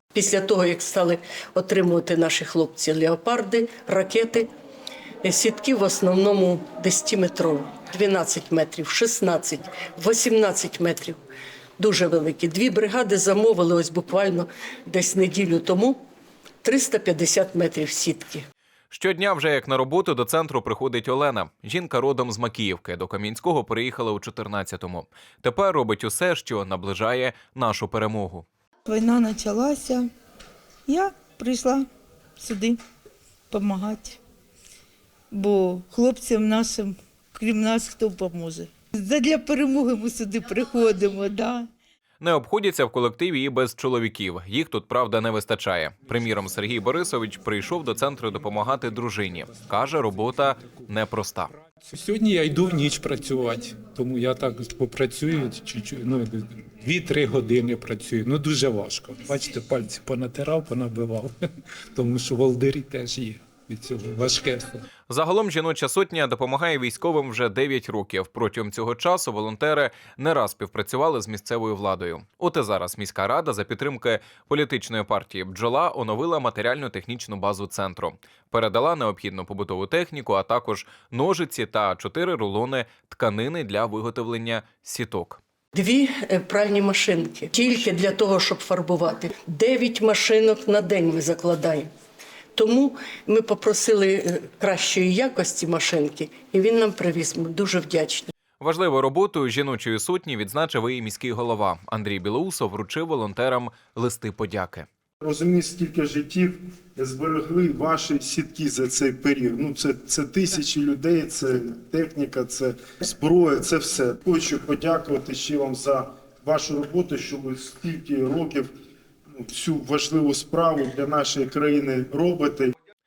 Після того, як стали отримувати наші хлопці леопарди, ракети, е, сітки в основному 10-метрові, 12 метрів, 16, 18 метрів. Дуже великі. Дві бригади замовили ось буквально десь неділю тому 350 метрів сітки. Щодня, вже як на роботу, до центру приходить Олена. Жінка родом з Макіївки. До Кам'янського приїхала у 14-му. Тепер робить усе, що наближає нашу перемогу. Війна почалася. Я прийшла сюди допомагати. Бо хлопцям нашим, крім нас, хто поможе. Для перемоги ми сюди приходимо, да. Не обходяться в колективі і без чоловіків. Їх тут правда не вистачає. Приміром, Сергій Борисович прийшов до центру допомагати дружині. каже, робота непроста. Сьогодні я йду в ніч працювати, тому я так попрацюю чуть-чуть, ну, 2-3 години працюю. Ну дуже важко. Бачите, пальці понатирав, понабивав, тому що волдирі теж є від цього важке. Загалом жіноча сотня допомагає військовим вже 9 років. Протягом цього часу волонтери не раз співпрацювали з місцевою владою. От і зараз міська рада за підтримки політичної партії бджола оновила матеріально-технічну базу центру, передала необхідну побутову техніку, а також ножиці та чотири рулони тканини для виготовлення сіток. Дві е, пральні машинки тільки для того, щоб фарбувати. Дев'ять машинок на день ми закладаємо. Тому ми попросили е, кращої якості машинки, і він нам привіз. Ми дуже вдячні. Важливу роботу жіночої сотні відзначив і міський голова Андрій Білоусов вручив волонтерам листи подяки. Розумію, скільки життів зберегли ваші сітки за цей період. Ну це, це тисячі людей, це техніка, це зброя, це все. Хочу подякувати ще вам за вашу роботу, що ви стільки років цю важливу справу для нашої країни робите.